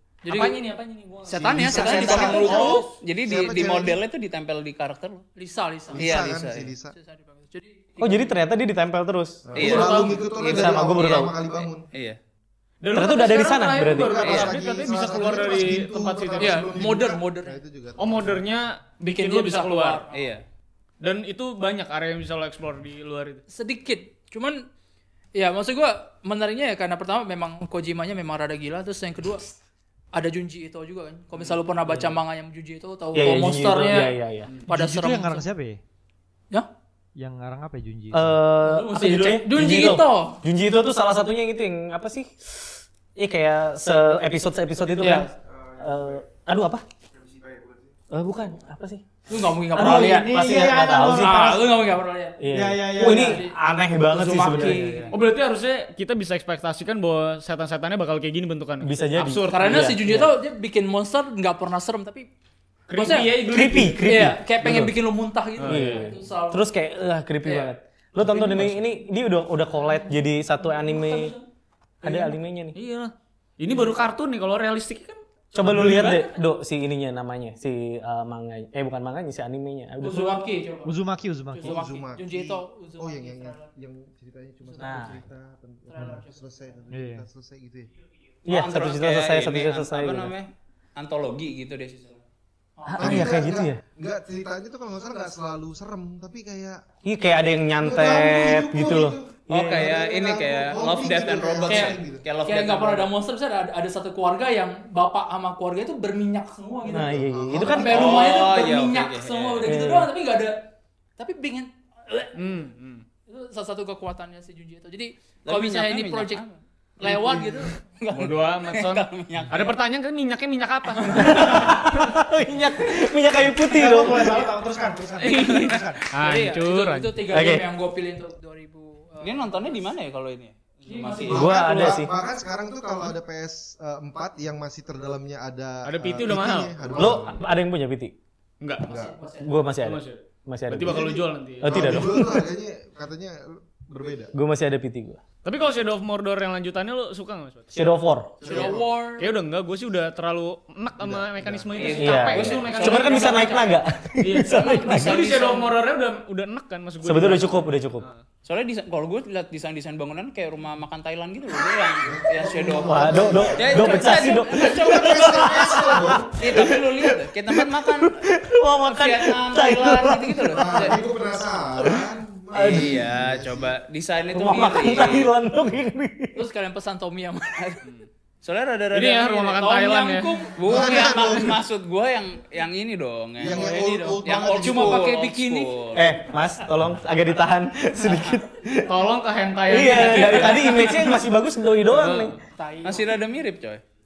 jadi apanya nih, apanya nih? Gua setannya, Lisa, setannya di setan. belakang Belakang lu. tuh, jadi di, di modelnya tuh ditempel di karakter lu. Lisa, Lisa. Iya, kan Lisa, iya. Lisa. Lisa. Jadi Oh jadi ternyata dia ditempel terus. Iya. Iya, gua baru tahu. kali bangun. Iya. Dan Ternyata udah ada di sana berarti. baru Pas update lagi katanya salah bisa satunya keluar pas dari tempat situ. Iya, modern, modern. Nah. Oh modernnya bikin dia lu bisa keluar. Iya. Dan itu banyak area yang bisa lo explore di luar itu. sedikit cuman ya maksud gua menariknya ya karena pertama memang Kojimanya memang rada gila terus yang kedua ada Junji itu juga kan kalau misalnya lu pernah baca manga yang Junji itu tahu Iya, iya, monsternya Iya, iya, iya. pada Junji itu serem yang ngarang siapa ya? ya Yang ngarang apa ya Junji? itu? Eh, Lu apa judulnya? Junji Ito. Ito. Junji itu tuh salah satunya yang itu yang apa sih? Iya kayak se episode se episode itu Iya. kan. Eh, aduh apa? Eh bukan, apa sih? lu nggak mungkin nggak pernah lihat pasti nggak tahu sih. ah lu nggak mungkin nggak pernah lihat Iya. Iya, iya, iya, Oh, ini iya. aneh banget sih sebenarnya. Oh berarti harusnya kita bisa ekspektasikan bahwa setan-setannya bakal kayak gini bentukannya. Bisa jadi. Absurd. karena Iya, si Junji itu dia bikin monster nggak pernah serem tapi Creepy ya, Creepy, creepy. iya kayak pengen bikin lu muntah gitu Iya. Itu selalu- Terus kayak eh creepy Iya. banget. Lo tonton ini ini dia udah udah collide jadi satu anime. Ada animenya nih. Iya. Ini baru kartun nih kalau realistik kan. Coba lu lihat deh, Do, si ininya namanya, si uh, manga eh bukan manganya, si animenya. Udah Uzumaki coba Uzumaki, Uzumaki. Uzumaki Uzumaki. Junji Uzumaki Oh yang yang yang, yang ceritanya cuma satu Nah. cerita tentang selesai dan Iya. cerita selesai gitu ya. Iya, Oh, satu cerita selesai, satu cerita selesai. Apa gitu. namanya? Antologi gitu deh sih. Ah, iya kayak gitu ya. Enggak ceritanya tuh kalau nggak salah nggak selalu serem tapi kayak Iya kayak ada yang nyantet gitu loh. Oh kayak ini kayak Love Death and Robots ya. Kayak- Kayak Love kayak Death nggak pernah ada monster bisa ada, ada satu keluarga yang bapak sama keluarga itu berminyak semua gitu Nah, iya, iya. Itu kan sampai rumahnya tuh Oh, iya, berminyak semua iya. udah gitu Iya. doang tapi nggak ada tapi pengen Hmm. hmm. itu salah satu kekuatannya si Junji itu jadi kalau misalnya ini project? Lewat gitu Bodo amat son. Ada pertanyaan kan minyaknya minyak apa? minyak minyak kayu putih dong. teruskan, teruskan. Jadi ya, Hancur. itu, itu tiga game yang gue pilih untuk 2000 Dia nontonnya di mana ya kalau ini? Masih. Gua ada sih. Bahkan sekarang tuh kalau ada PS 4 yang masih terdalamnya ada Ada PT eh, udah mahal. Lo ada yang punya PT? Enggak. Gua masih ada. Masih ada. Berarti bakal lu jual nanti. Oh, tidak dong. tuh harganya katanya berbeda. Gua masih ada PT gua. Tapi kalau Shadow of Mordor yang lanjutannya lu suka enggak, Mas? Shadow of War. Shadow War Kayak udah enggak, gue sih udah terlalu enak sama mekanisme itu. Iya. Capek gue sih mekanisme. Cuman kan bisa naik naga. Iya, bisa naik. Tapi Shadow of Mordornya udah udah enak kan maksud gue. Sebetulnya udah cukup, udah cukup. Soalnya desain, kalau gue lihat desain-desain bangunan kayak rumah makan Thailand gitu loh. Dia yang yang Shadow of Wah, do, do, Ya, do pecah sih, do. Coba Iya, tapi lu lihat kayak tempat makan Mau makan Vietnam, Thailand gitu-gitu loh. Nah, ini gue penasaran. Iya, coba desain itu Mau makan mirip. Thailand dong ini. terus kalian pesan Tom Yum Soalnya rada-rada Ini ya rumah makan Tom Thailand ya. Bukan yang maksud, maksud gue yang yang ini dong, yang, Yang ini old- dong. old yang old. Cuma pakai bikini. Eh, Mas, tolong agak ditahan sedikit. Tolong ke hentai. Iya, dari tadi image-nya masih bagus doi doang nih. Masih rada mirip coy.